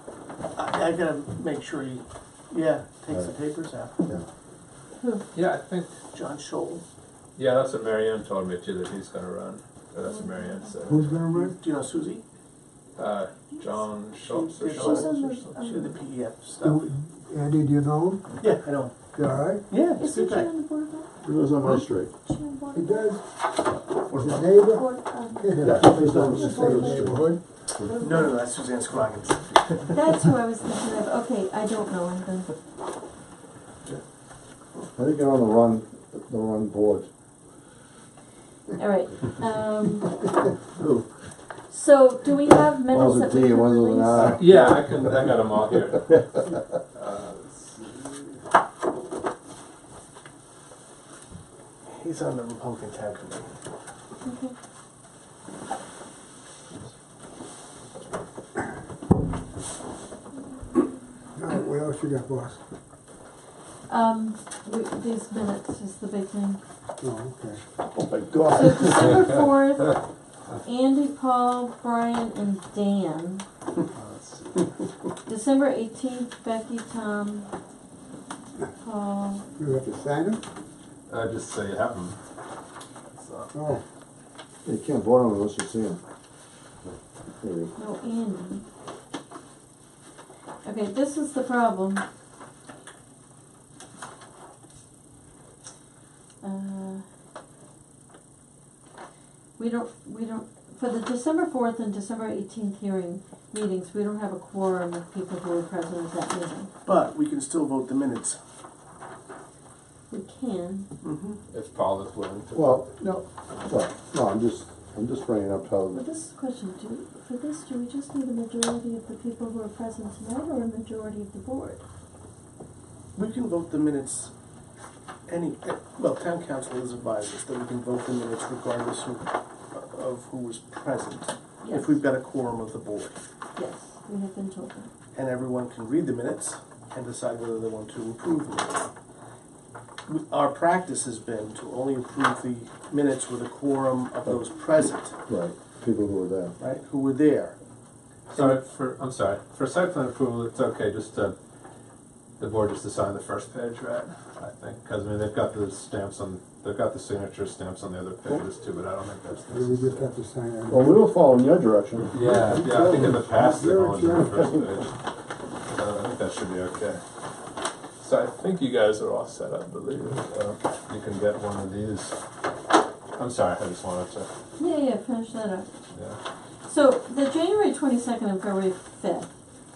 I, I gotta make sure he, yeah, takes the papers out. Yeah. Yeah, I think, John Scholl, Yeah, that's what Marianne told me too, that he's gonna run, or that's what Marianne said. Who's gonna do run? you know Susie? Uh, John Schultz or She's Schultz. on on the, the- she's the PEF stuff. Who- Andy, do you know him? Yeah, I know. You all right? Yeah, it's isn't good she guy. on the board now? He lives on my street. She on board? He now? does? He's a neighbor? Board, um, Yeah, he's From on the the same street. neighborhood? No, no, that's Suzanne Scroggins. That's who I was thinking of, okay, I don't know anything. I think you're on the wrong, the wrong board. All right, um, Who? so do we have One's minutes a that we D, can one's with an release? I. Yeah, I can, I got them all here. Uh, He's on the Republican tab committee. Okay. All right, what else you got, boss? Um, we- these minutes is the big thing. Oh, okay. Oh my So God. December fourth, Andy, Paul, Brian, and Dan. December eighteenth, Becky, Tom, Paul. You have to sign him? I just say you have them. So, Oh, You can't vote on him unless you see him. Maybe. No, Oh, Andy. Okay, this is the problem. Uh, We don't, we don't, for the December fourth and December eighteenth hearing meetings, we don't have a quorum of people who were present at that meeting. But we can still vote the minutes. We can, Mm-hmm. If Paul is willing to. Well, no, well, no, I'm just, I'm just bringing up but how, this is a question, do, for this, do we just need a majority of the people who are present tonight or a majority of the board? We can vote the minutes, any, well, town council has advised us that we can vote the minutes regardless who, of who was present. If we've got a quorum of the board. Yes, we have been told that. and everyone can read the minutes and decide whether they want to approve them. or not. We- Our practice has been to only approve the minutes with a quorum of those present, right, people who were there. right, who were there. Sorry, for, I'm sorry, for site plan approval, it's okay, just to, the board just to sign the first page, right? I think, cause I mean, they've got the stamps on, they've got the signature stamps on the other pages too, but I don't think that's we just have to necessary. sign it. Well, we were following your direction. Yeah, yeah, I think in the past they've only done the first page. Uh, I think that should be okay. So I think you guys are all set up, believe it, uh, you can get one of these. I'm sorry, I just wanted to, Yeah, yeah, finish that up. yeah, So the January twenty-second and February fifth,